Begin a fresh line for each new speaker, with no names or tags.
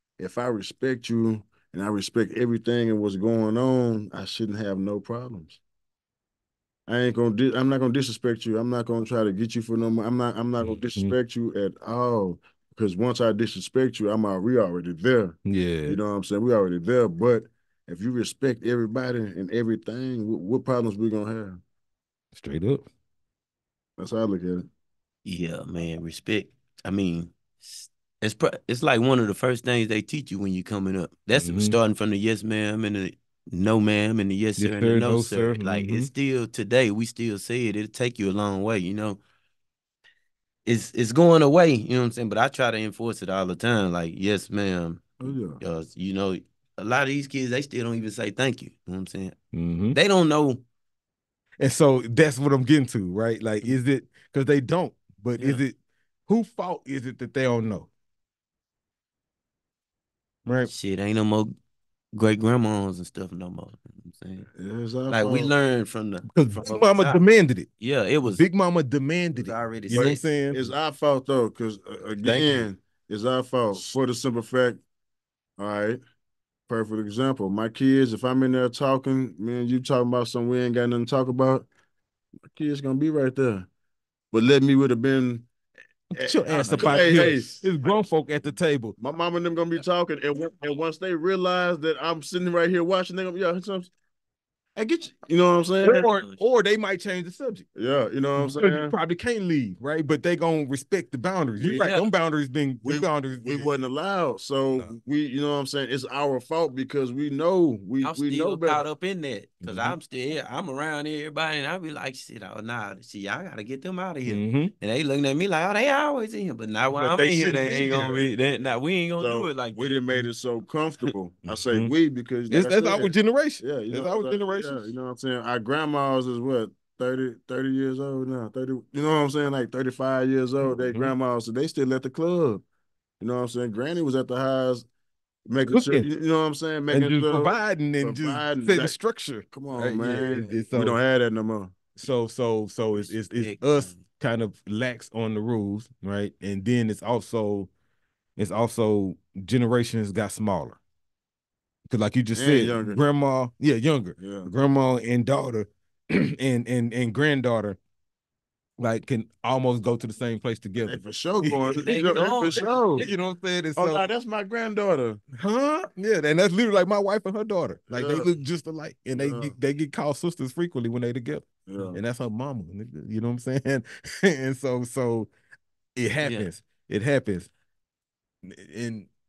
if I respect you and I respect everything and what's going on, I shouldn't have no problems. I ain't gonna di- I'm not gonna disrespect you. I'm not gonna try to get you for no more. I'm not I'm not gonna
Mhm.
disrespect you at all. Because once I disrespect you, I'm al- we already there.
Yeah.
You know what I'm saying? We already there. But if you respect everybody and everything, what, what problems we gonna have?
Straight up.
That's how I look at it.
Yeah, man. Respect. I mean, it's it's, pro- it's like one of the first things they teach you when you're coming up. That's
Mhm.
starting from the yes, ma'am, and the no, ma'am, and the yes,
Yes,
sir, and the no,
no,
sir.
sir.
Like
Mhm.
it's still today. We still say it. It'll take you a long way. You know. It's it's going away. You know what I'm saying. But I try to enforce it all the time. Like yes, ma'am.
Oh yeah.
Uh, you know, a lot of these kids they still don't even say thank you. You know what I'm saying.
Mhm.
They don't know.
And so that's what I'm getting to, right? Like, is it because they don't, but is it who fault is it that they don't know? Right.
Shit, ain't no more great grandmas and stuff no more. You know what I'm saying.
Yeah, it's our
Like we learned from the
Because
from
Big Mama
top.
demanded it.
Yeah, it was
Big Mama demanded it.
already
You know what I'm saying?
It's our fault though, because uh, again, it's our fault for the simple fact. All right, perfect example. My kids, if I'm in there talking, me and you talking about something we ain't got nothing to talk about, my kids gonna be right there. But let me would have been.
Get your
eh,
ass up out
hey,
here.
hey,
It's grown folk at the table.
my mom and them gonna be talking, and, and once they realize that I'm sitting right here watching, they gonna be, yeah, some, hey, get you, you know what I'm saying?
Or or they might change the subject.
Yeah, you know what I'm
Because you
saying?
probably can't leave, right? But they gonna respect the boundaries. You're
We-
right.
Yeah.
Them boundaries been
We-
boundaries.
we wasn't allowed. So
No.
we, you know what I'm saying? It's our fault because we know we
I'm
we know
still
better.
caught up in that because
Mhm.
I'm still here. I'm around everybody, and I be like, shit, oh nah, see, I gotta get them out of here.
Mhm.
And they looking at me like, oh, they always in here, but now when
But
I'm
they
in here, they
be
ain't gonna be. They, nah, we ain't gonna
So
do it like
we
that.
didn't made it so comfortable. I say
Mhm.
we because
It's,
like I
that's our generation.
Yeah, you
That's our
so-
generation.
Yeah, you know what I'm saying? Our grandmas is what 30, 30 years old now. 30, you know what I'm saying? Like 35 years old. They
Mhm.
grandmas, so they still at the club. You know what I'm saying? Granny was at the house making sure,
Cooking.
you you know what I'm saying? Making
and just
sure.
providing and
providing,
just setting
that-
structure.
Come on,
Right,
man.
it- it's
we don't have that no more.
So so so it's it's, it's
Respect,
us
man.
kind of lax on the rules, right? And then it's also it's also generations got smaller. Cause like you just
And
said,
younger.
grandma, yeah, younger,
Yeah.
grandma and daughter and and and granddaughter like can almost go to the same place
They
together.
for sure going.
They
you know, for sure.
You know what I'm saying? And
Oh,
so-
nah, that's my granddaughter.
Huh? Yeah, and that's literally like my wife and her daughter. Like they look just alike, and they
Yeah.
get, they get called sisters frequently when they together,
Yeah.
and that's her mama. You know what I'm saying? and so so it happens. It happens. And